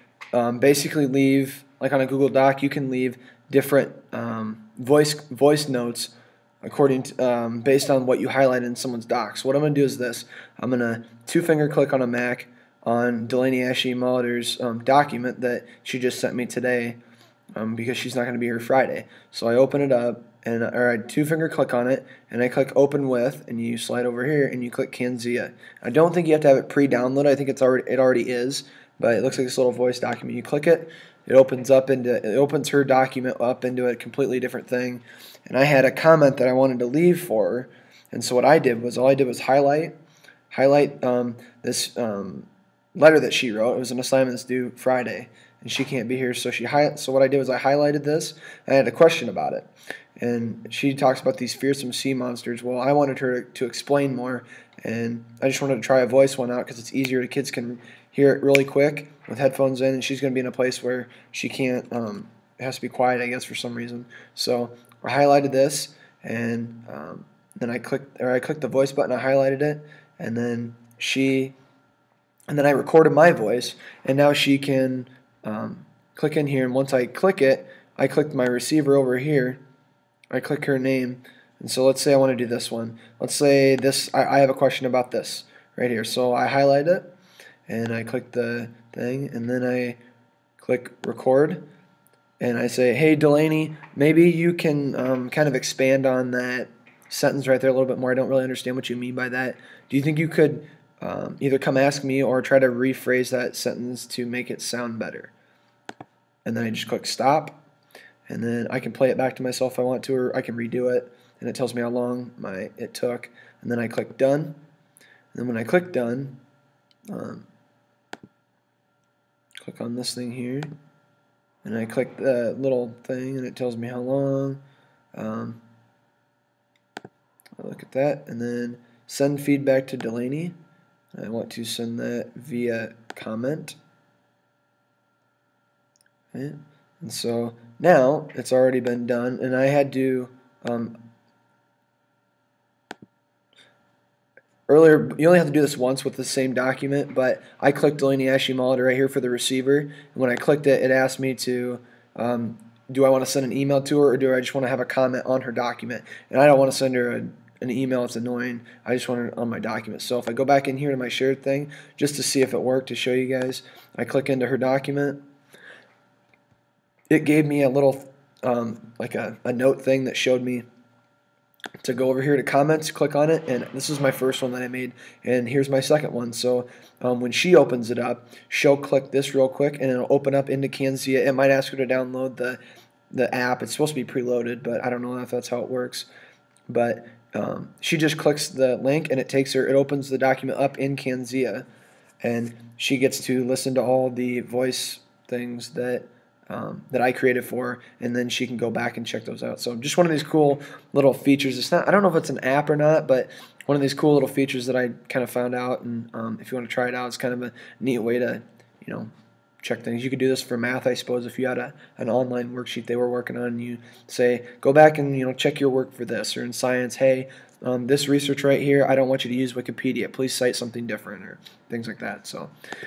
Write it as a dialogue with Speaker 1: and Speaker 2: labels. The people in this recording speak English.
Speaker 1: um, basically leave, like on a Google Doc, you can leave different um, voice voice notes according to, um, based on what you highlight in someone's doc. So what I'm going to do is this. I'm going to two finger click on a Mac on Delaney Ashley Molitor's um, document that she just sent me today um, because she's not going to be here Friday. So I open it up and or I two finger click on it and I click open with and you slide over here and you click Canzia. I don't think you have to have it pre-downloaded. I think it's already it already is, but it looks like this little voice document. You click it, it opens up into it opens her document up into a completely different thing. And I had a comment that I wanted to leave for her, and so what I did was all I did was highlight highlight um, this um, letter that she wrote. It was an assignment due Friday, and she can't be here. So she high. so what I did was I highlighted this. And I had a question about it, and she talks about these fearsome sea monsters. Well, I wanted her to, to explain more, and I just wanted to try a voice one out because it's easier. The kids can hear it really quick with headphones in, and she's going to be in a place where she can't. Um, it has to be quiet, I guess, for some reason. So I highlighted this, and um, then I clicked or I clicked the voice button. I highlighted it, and then she and then I recorded my voice, and now she can um, click in here, and once I click it, I click my receiver over here, I click her name, and so let's say I want to do this one. Let's say this, I, I have a question about this right here. So I highlight it, and I click the thing, and then I click record, and I say, hey Delaney, maybe you can um, kind of expand on that sentence right there a little bit more. I don't really understand what you mean by that. Do you think you could um, either come ask me or try to rephrase that sentence to make it sound better. And then I just click stop, and then I can play it back to myself if I want to, or I can redo it, and it tells me how long my it took. And then I click done. And then when I click done, um, click on this thing here, and I click the little thing, and it tells me how long. Um, I look at that, and then send feedback to Delaney. I want to send that via comment. Okay. And so now it's already been done, and I had to um, earlier. You only have to do this once with the same document, but I clicked Delaney Ashley Molitor right here for the receiver, and when I clicked it, it asked me to. Um, do I want to send an email to her, or do I just want to have a comment on her document? And I don't want to send her a an email. It's annoying. I just want it on my document. So if I go back in here to my shared thing, just to see if it worked, to show you guys, I click into her document. It gave me a little, um, like a, a note thing that showed me to go over here to comments, click on it, and this is my first one that I made, and here's my second one. So um, when she opens it up, she'll click this real quick, and it'll open up into Canzia. It might ask her to download the the app. It's supposed to be preloaded, but I don't know if that's how it works. But um, she just clicks the link and it takes her, it opens the document up in Canzia, and she gets to listen to all the voice things that um, that I created for her, and then she can go back and check those out. So just one of these cool little features. It's not, I don't know if it's an app or not, but one of these cool little features that I kind of found out, and um, if you want to try it out, it's kind of a neat way to, you know, check things. You could do this for math, I suppose, if you had a, an online worksheet they were working on, you say, go back and you know check your work for this. Or in science, hey, um, this research right here, I don't want you to use Wikipedia. Please cite something different, or things like that. So